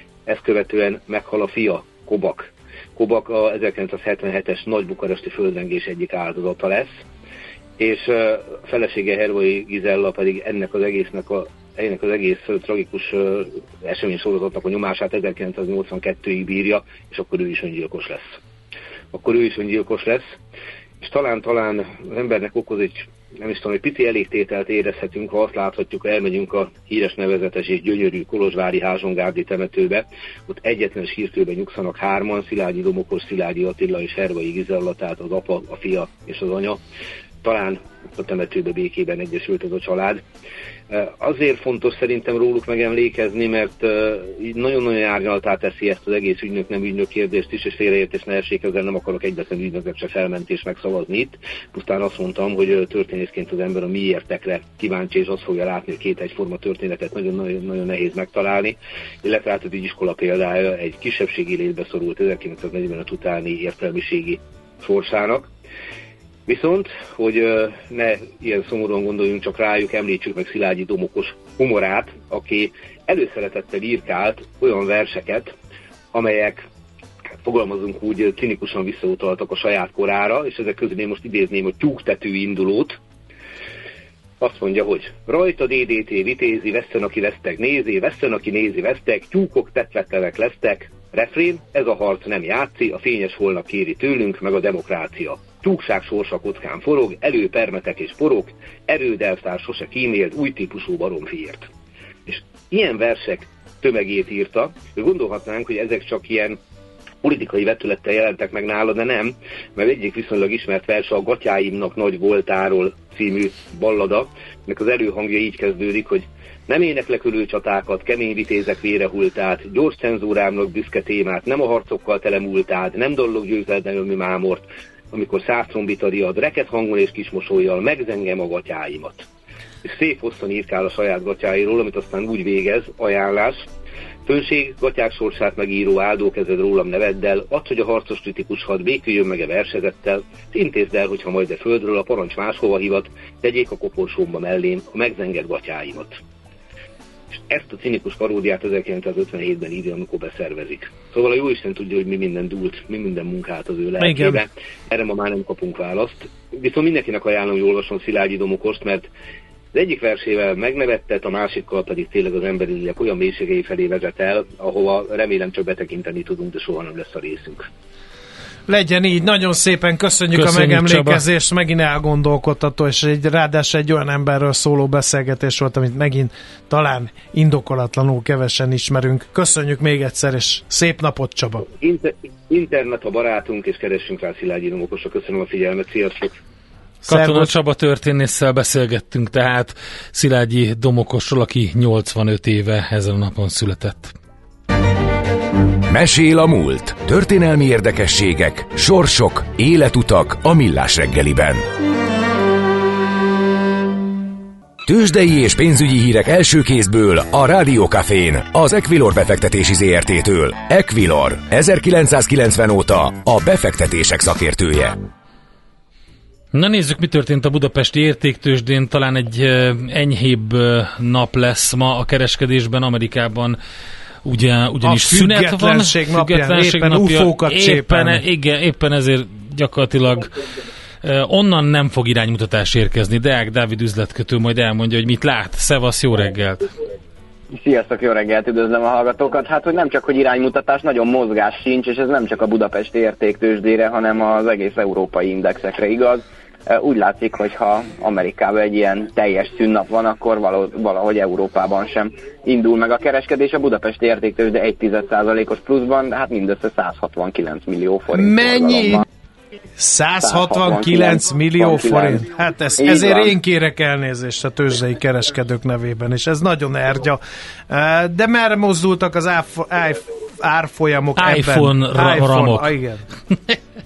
ezt követően meghal a fia, Kobak. Kobak a 1977-es nagy bukaresti földrengés egyik áldozata lesz, és a felesége Hervai Gizella pedig ennek az egésznek a ennek az egész tragikus esemény sorozatnak a nyomását 1982-ig bírja, és akkor ő is öngyilkos lesz. Akkor ő is öngyilkos lesz, és talán-talán az embernek okoz egy nem is tudom, egy pici elégtételt érezhetünk, ha azt láthatjuk, ha elmegyünk a híres nevezetes és gyönyörű Kolozsvári Házsongárdi temetőbe, ott egyetlen sírtőben nyugszanak hárman, Szilágyi Domokos, Szilágyi Attila és Hervai Gizella, tehát az apa, a fia és az anya. Talán a temetőbe békében egyesült ez a család. Azért fontos szerintem róluk megemlékezni, mert nagyon-nagyon árnyaltá teszi ezt az egész ügynök, nem ügynök kérdést is, és félreértés ne essék, ezzel nem akarok egyetlen ügynöknek se felmentés megszavazni itt. Pusztán azt mondtam, hogy történészként az ember a miértekre kíváncsi, és azt fogja látni, hogy két egyforma történetet nagyon-nagyon nehéz megtalálni, illetve hát az iskola példája egy kisebbségi létbe szorult 1945 utáni értelmiségi sorsának, Viszont, hogy ne ilyen szomorúan gondoljunk csak rájuk, említsük meg Szilágyi Domokos humorát, aki előszeretettel írkált olyan verseket, amelyek fogalmazunk úgy, cinikusan visszautaltak a saját korára, és ezek közül én most idézném a tyúktető indulót, azt mondja, hogy rajta DDT vitézi, veszten, aki vesztek, nézi, veszten, aki nézi, vesztek, tyúkok tetvetlenek lesztek, refrén, ez a harc nem játszi, a fényes holnap kéri tőlünk, meg a demokrácia tyúkság sorsa kockán forog, előpermetek és porok, erődelszár sose kímélt új típusú baromfiért. És ilyen versek tömegét írta, gondolhatnánk, hogy ezek csak ilyen politikai vetülettel jelentek meg nála, de nem, mert egyik viszonylag ismert vers a Gatyáimnak nagy voltáról című ballada, meg az előhangja így kezdődik, hogy nem éneklek ölő csatákat, kemény vitézek vérehultát, gyors cenzúrámnak büszke témát, nem a harcokkal telemultát, nem dollog győzelmi mámort, amikor száz trombita riad, reket hangon és kismosolyjal megzengem a gatyáimat. És szép hosszan írkál a saját gatyáiról, amit aztán úgy végez, ajánlás, Főség, gatyák sorsát megíró áldókezed rólam neveddel, add, hogy a harcos kritikus had béküljön meg a versezettel, intézd el, hogyha majd a földről a parancs máshova hivat, tegyék a koporsómba mellém a megzengett gatyáimat és ezt a cinikus paródiát 1957-ben írja, amikor beszervezik. Szóval a Jóisten tudja, hogy mi minden dúlt, mi minden munkát az ő lelkébe. Erre ma már nem kapunk választ. Viszont mindenkinek ajánlom, hogy olvasson Szilágyi Domokost, mert Az egyik versével megnevettet, a másikkal pedig tényleg az emberi lélek olyan mélységei felé vezet el, ahova remélem csak betekinteni tudunk, de soha nem lesz a részünk. Legyen így, nagyon szépen köszönjük, Köszönjük, a megemlékezést, Csaba. megint elgondolkodtató, és egy, ráadásul egy olyan emberről szóló beszélgetés volt, amit megint talán indokolatlanul kevesen ismerünk. Köszönjük még egyszer, és szép napot, Csaba! Inter- internet a barátunk, és keressünk rá Szilágyi Domokosra. Köszönöm a figyelmet, sziasztok! Katona Szervusz. Csaba történésszel beszélgettünk tehát Szilágyi Domokosról, aki 85 éve ezen a napon született. Mesél a múlt. Történelmi érdekességek, sorsok, életutak a millás reggeliben. Tőzsdei és pénzügyi hírek első kézből a Rádiókafén, az Equilor befektetési ZRT-től. Equilor, 1990 óta a befektetések szakértője. Na nézzük, mi történt a budapesti értéktősdén. Talán egy enyhébb nap lesz ma a kereskedésben Amerikában. Ugye, ugyanis A szünet van. függetlenség napján, éppen ufókat éppen, csépelnek. igen, éppen ezért gyakorlatilag eh, onnan nem fog iránymutatás érkezni. Deák Dávid üzletkötő majd elmondja, hogy mit lát. Szevasz, jó reggelt! Sziasztok, jó reggelt, üdvözlöm a hallgatókat. Hát, hogy nem csak, hogy iránymutatás, nagyon mozgás sincs, és ez nem csak a budapesti értéktősdére, hanem az egész európai indexekre igaz. Úgy látszik, hogy ha Amerikában egy ilyen teljes szünnap van, akkor valahogy Európában sem indul meg a kereskedés. A budapesti értéktősde 1,1%-os pluszban, hát mindössze 169 millió forint. Mennyi? van. 169 millió 169. forint. Hát ez, Így ezért van. én kérek elnézést a tőzsdei kereskedők nevében, és ez nagyon ergya. De merre mozdultak az áf- áf- árfolyamok iPhone ebben? ra- ramok. Ah, igen.